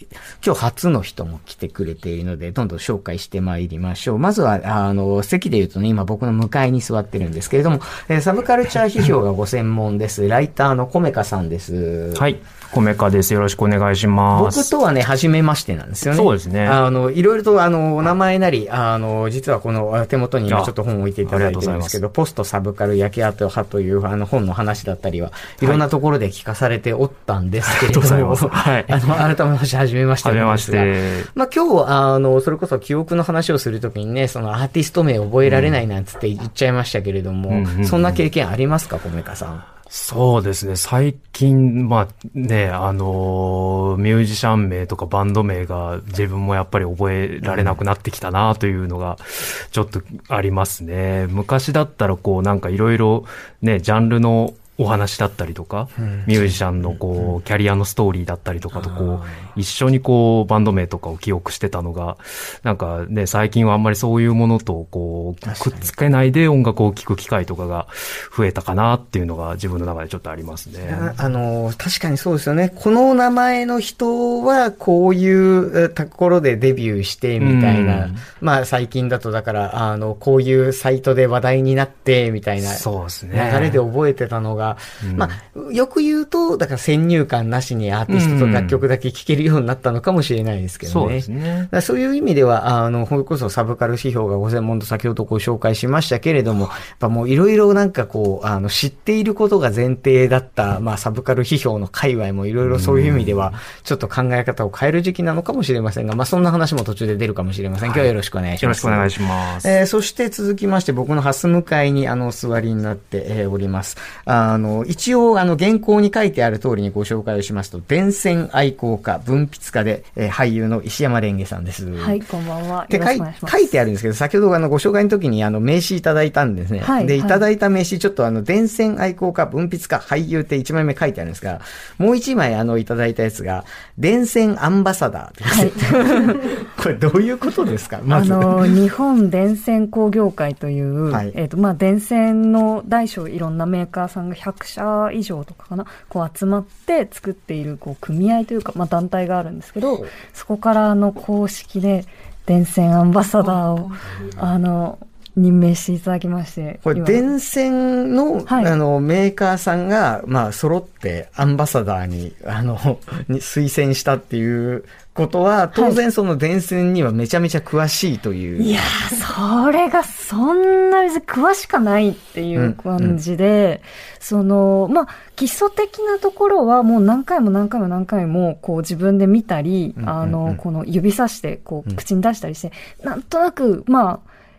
今日初の人も来てくれているので、どんどん紹介してまいりましょう。まずは、あの、席で言うとね、今僕の向かいに座ってるんですけれども、えサブカルチャー批評がご専門です。ライターのコメカさんです。はい。コメカです。よろしくお願いします。僕とはね、初めましてなんですよね。そうですね。あの、いろいろと、あの、お名前なり、あの、実はこの手元に今ちょっと本を置いていただいてるんですけど、ポストサブカル焼け跡派というあの本の話だったりは、いろんなところで聞かされておったんですけれども、はい。あの、改めまして、初めまして。初めまして。まあ今日、あの、それこそ記憶の話をするときにね、そのアーティスト名覚えられないなんつって言っちゃいましたけれども、そんな経験ありますか、コメカさん？そうですね。最近、まあね、あの、ミュージシャン名とかバンド名が自分もやっぱり覚えられなくなってきたなというのがちょっとありますね。昔だったらこうなんかいろいろね、ジャンルのお話だったりとか、ミュージシャンのこう、キャリアのストーリーだったりとかとこう、一緒にこう、バンド名とかを記憶してたのが、なんかね、最近はあんまりそういうものとこう、くっつけないで音楽を聴く機会とかが増えたかなっていうのが自分の中でちょっとありますね。あの、確かにそうですよね。この名前の人はこういうところでデビューしてみたいな、まあ最近だとだから、あの、こういうサイトで話題になってみたいな、そうですね。流れで覚えてたのが、うん、まあ、よく言うと、だから先入観なしにアーティストと楽曲だけ聴けるようになったのかもしれないですけどね。そうですね。そういう意味では、あの、ほれこそサブカル指標がご専門と先ほどご紹介しましたけれども、やっぱもういろいろなんかこう、あの、知っていることが前提だった、まあ、サブカル批評の界隈もいろいろそういう意味では、ちょっと考え方を変える時期なのかもしれませんが、まあ、そんな話も途中で出るかもしれません。今日はよろしくお願いします。よろしくお願いします。えー、そして続きまして、僕のハス向かいに、あの、座りになって、えー、おります。あの、一応、あの、原稿に書いてある通りにご紹介をしますと、電線愛好家、文筆家で、えー、俳優の石山蓮華さんです。はい、こんばんは。で、書いてあるんですけど、先ほどあの、ご紹介の時にあの、名刺いただいたんですね。はい、で、いただいた名刺、ちょっとあの、電線愛好家、文筆家、俳優って一枚目書いてあるんですが、もう一枚あの、いただいたやつが、電線アンバサダーはい、これどういうことですか？まず。あの、日本電線工業会という、はい、えっ、ー、と、まあ、電線の大小いろんなメーカーさんが100社以上とかかな、こう集まって作っているこう組合というか、まあ、団体があるんですけど、そこからあの公式で電線アンバサダーを、あの、任命していただきまして。これ、電線の、はい、あの、メーカーさんが、まあ、揃ってアンバサダーに、あの、に推薦したっていうことは、当然その電線にはめちゃめちゃ詳しいという。はい、いやそれがそんなに詳しかないっていう感じで、うんうん、その、まあ、基礎的なところはもう何回も何回も何回も、こう自分で見たり、あの、この指さして、こう口に出したりして、なんとなく、まあ、